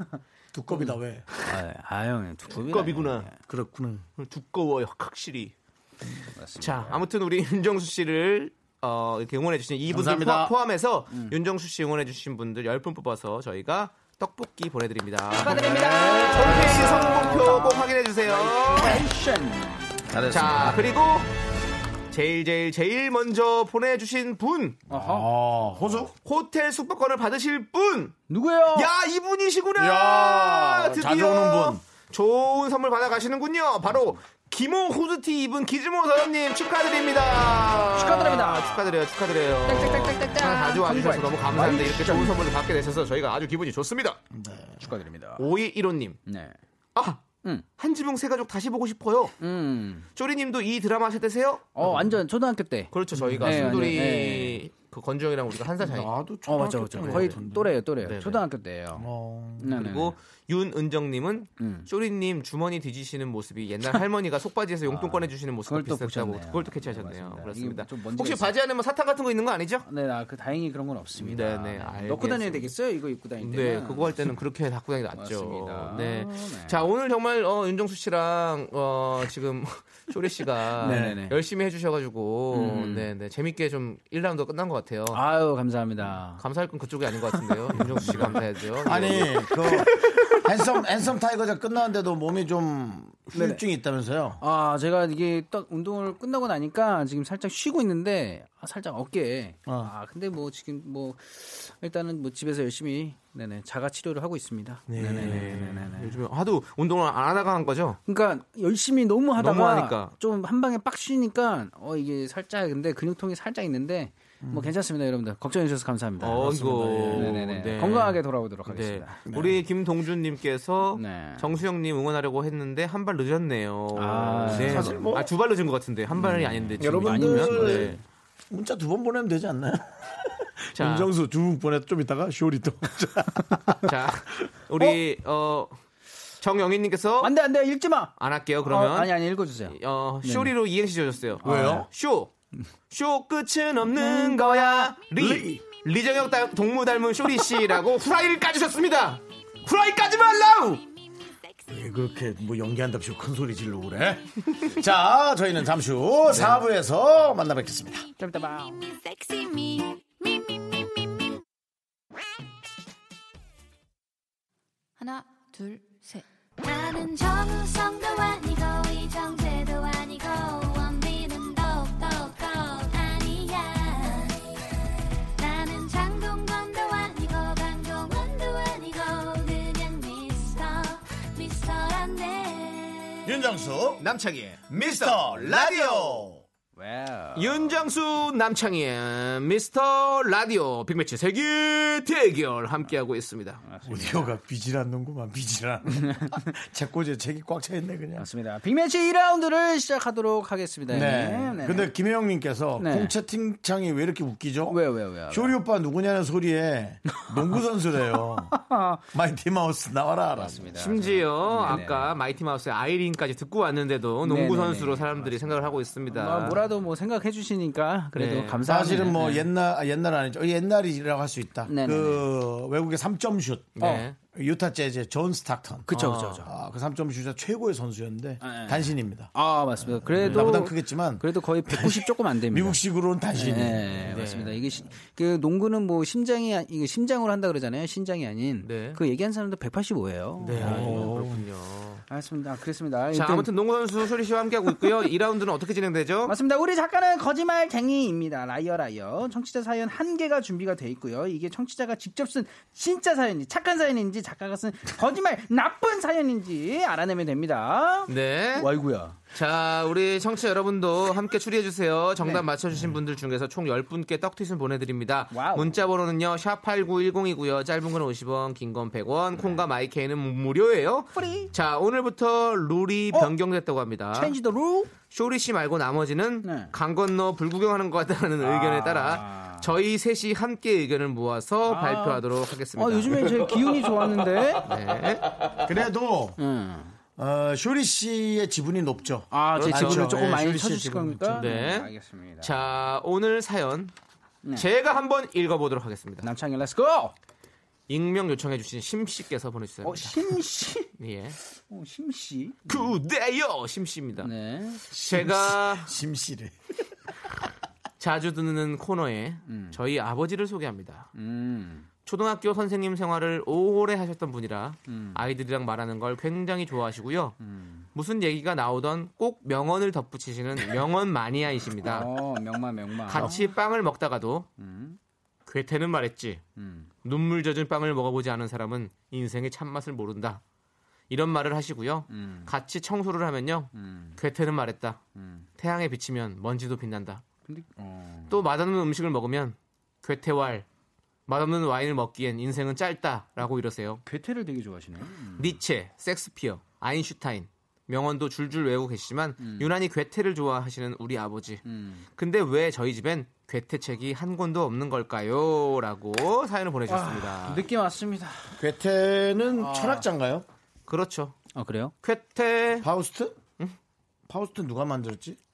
두꺼비다 왜? 아, 아 형, 두꺼비. 두꺼비구나. 예, 음, 그렇구나. 두꺼워요, 확실히. 자, 아무튼 우리 윤정수 씨를 어, 이렇게 응원해주신 이분들 감사합니다. 음. 포- 포함해서 윤정수 씨 응원해주신 분들 10분 뽑아서 저희가 떡볶이 보내드립니다. 축하드립니다. 홈페이지 성공표 꼭 확인해주세요. 네. 패션. 자, 그리고 제일 제일 제일 먼저 보내주신 분, 어허. 아, 호수? 호텔 숙박권을 받으실 분, 누구요? 야 이분이시구나. 야, 드디어 자주 오는 분. 좋은 선물 받아 가시는군요. 바로 김호 후드티 입은 기즈모 사장님 축하드립니다. 축하드립니다. 축하드려요. 축하드려요. 땡땡땡땡땡. 하나 가져와 주셔서 너무 감사한데 이렇게 아이씨. 음. 좋은 선물을 받게 되셔서 저희가 아주 기분이 좋습니다. 축하드립니다. 5215님. 네. 아, 음. 한지봉 세 가족 다시 보고 싶어요. 음. 쪼리님도 이 드라마 하셨대세요? 어, 완전 초등학교 때. 그렇죠. 저희가 네, 순돌이 네. 그 건주형이랑 우리가 한 살 차이. 나도 어, 맞죠, 맞죠. 초등학교 거의 때 또래요, 또래요. 네네. 초등학교 때예요. 어, 아, 네네네. 그리고 윤은정님은 음. 쇼리님 주머니 뒤지시는 모습이 옛날 할머니가 속바지에서 용돈 꺼내주시는 모습과 아, 그걸 또 비슷했다고 보셨네요. 그걸 또 네, 캐치하셨네요. 맞습니다. 그렇습니다. 이게 좀 먼지가 혹시 있어요. 바지 안에 뭐 사탕 같은 거 있는 거 아니죠? 네, 나 그 다행히 그런 건 없습니다. 네, 네, 넣고 다녀야 알겠습니다. 되겠어요? 이거 입고 다니면. 네, 그거 할 때는 그렇게 갖고 다니기 낫죠. 맞습니다. 네. 네. 자, 오늘 정말 어, 윤정수 씨랑 어, 지금 쇼리 씨가 네네네. 음. 열심히 해주셔가지고 네, 네, 재밌게 좀 1라운드 끝난 것 같아요. 아유, 감사합니다. 감사할 건 그쪽이 아닌 것 같은데요. 윤정수 씨 감사해야죠. 아니, 네. 그 앤섬 앤섬 타이거가 끝나는데도 몸이 좀 네. 후유증이 있다면서요? 아, 제가 이게 딱 운동을 끝나고 나니까 지금 살짝 쉬고 있는데, 아, 살짝 어깨에. 어. 아, 근데 뭐 지금 뭐, 일단은 뭐 집에서 열심히, 네네, 자가 치료를 하고 있습니다. 네. 네네 요즘에 하도 운동을 안 하다가 한 거죠? 그러니까 열심히 너무 너무 하다가 하니까. 좀 한 방에 빡 쉬니까 어 이게 살짝 근데 근육통이 살짝 있는데 뭐 괜찮습니다 여러분들 걱정해 주셔서 감사합니다. 음. 예, 어이구. 네네네. 네. 건강하게 돌아오도록 네. 하겠습니다. 우리 김동준님께서 네. 정수영님 응원하려고 했는데 한 발 늦었네요. 아, 네. 사실 뭐- 아, 두 발 늦은 것 같은데 한 발이 아닌데 지금 여러분들- 아니면? 네. 문자 두 번 보내면 되지 않나요? 자, 윤정수 두분 보내 좀 이따가 쇼리 또. 자, 우리 어, 정영희님께서 안돼 안돼 읽지 마. 안 할게요. 그러면 어, 아니 아니 읽어주세요. 어, 쇼리로 이행시 줘줬어요. 네. 왜요? 쇼. 쇼 끝은 없는 거야. 리. 리정혁 닮- 동무 닮은 쇼리 씨라고 후라이를 까주셨습니다. 후라이 까지 말라우. 왜 그렇게 뭐 연기한답시고 큰 소리 질러 그래? 자, 저희는 잠시 후 네. 4부에서 만나 뵙겠습니다. 좀 이따 봐. Sexy me, me, me, me, me, me. 하나, 둘, 셋. 나는 정우성도 아니고 이정재도 아니고 원빈은 더욱더 아니야 나는 장동건도 아니고 강동원도 아니고 그냥 미스터 미스터란데 윤정수 남창희의 미스터 라디오. 예, 윤정수 남창희의 미스터 라디오 빅매치 세계 대결 함께하고 있습니다. 아, 오디오가 비질 않는구만 비질 않. 제 꼬지에 책이 꽉 차 있네 그냥. 맞습니다. 빅매치 2라운드를 시작하도록 하겠습니다. 예, 네. 근데 김혜영님께서 네. 공 채팅창이 왜 이렇게 웃기죠? 왜요 왜요 왜요? 쇼리 오빠 누구냐는 소리에 농구 선수래요. 마이티 마우스 나와라 알았습니다. 네, 심지어 아까 마이티 마우스의 아이린까지 듣고 왔는데도 농구 네네네. 선수로 사람들이 생각을 하고 있습니다. 뭐, 뭐라도 뭐 생각해 주시니까 그래도 네. 감사합니다. 아. 사실은 뭐 네. 옛날 아, 옛날 아니죠. 옛날이라고 할 수 있다. 네네네. 그 외국의 3점슛. 어, 네. 유타 재즈의 존 스타턴. 그쵸 그쵸 그쵸. 아, 그 3점슛이 최고의 선수였는데 네. 단신입니다. 아 맞습니다. 그래도 네. 나보단 크겠지만 그래도 거의 190 조금 안 됩니다. 미국식으로는 단신이. 네, 맞습니다. 이게 시- 그 농구는 뭐 심장이 아- 이게 심장으로 한다 그러잖아요. 심장이 아닌 네. 그 얘기한 사람도 185예요. 네, 아이고, 그렇군요. 알겠습니다. 아, 그렇습니다. 자, 일단- 아무튼 농구 선수 쇼리 씨와 함께하고 있고요. 2라운드는 어떻게 진행되죠? 맞습니다. 우리 작가는 거짓말쟁이입니다. 라이어 라이어. 청취자 사연 한 개가 준비가 돼 있고요. 이게 청취자가 직접 쓴 진짜 사연인지 착한 사연인지 작가가 쓴 거짓말 나쁜 사연인지 알아내면 됩니다. 네. 와이구야. 자, 우리 청취자 여러분도 함께 추리해 주세요. 정답 맞춰 주신 분들 중에서 총 10분께 떡튀순 보내 드립니다. 네. 와우. 문자 번호는요. 샵 8910이고요. 짧은 건 50원, 긴 건 100원. 네. 콩과 마이케이는 무료예요. 프리. 자, 오늘부터 룰이 어? 변경됐다고 합니다. 체인지 더 룰. 쇼리 씨 말고 나머지는 네. 아. 강 건너 불구경하는 것 같다는 의견에 따라 저희 셋이 함께 의견을 모아서 발표하도록 하겠습니다. 아, 요즘에 제 기운이 좋았는데. 네. 그래도 음. 어, 쇼리 씨의 지분이 높죠. 아, 제 그렇죠. 지분을 예, 조금 많이 쇼리 씨의 쳐주실 지분이 겁니까? 네. 알겠습니다. 자, 오늘 사연 아, 예. 네. 제가 한번 읽어보도록 하겠습니다. 남창희 렛츠고. 어, 익명 요청해주신 어, 심씨께서 보내주셨습니다. 심씨. 예. 어, 심씨. 그대요 심씨입니다. 네. 제가 심씨래. 자주 듣는 코너에 저희 아버지를 소개합니다. 음. 초등학교 선생님 생활을 오래 하셨던 분이라 아이들이랑 말하는 걸 굉장히 좋아하시고요. 음. 무슨 얘기가 나오던 꼭 명언을 덧붙이시는 명언 마니아이십니다. 어, 명마 명마. 같이 빵을 먹다가도 괴테는 말했지. 음. 눈물 젖은 빵을 먹어보지 않은 사람은 인생의 참맛을 모른다. 이런 말을 하시고요. 음. 같이 청소를 하면요. 괴테는 말했다. 태양에 비치면 먼지도 빛난다. 음. 근데 어. 또 맛없는 음식을 먹으면 괴테왈 맛없는 와인을 먹기엔 인생은 짧다라고 이러세요. 괴테를 되게 좋아하시네요. 음. 니체, 섹스피어, 아인슈타인 명언도 줄줄 외우고 계시지만 음. 유난히 괴테를 좋아하시는 우리 아버지. 근데 왜 저희 집엔 괴테 책이 한 권도 없는 걸까요?라고 사연을 보내셨습니다. 느낌 왔습니다. 괴테는 철학자인가요? 그렇죠. 아, 그래요? 괴테, 파우스트? 파우스트 누가 만들었지?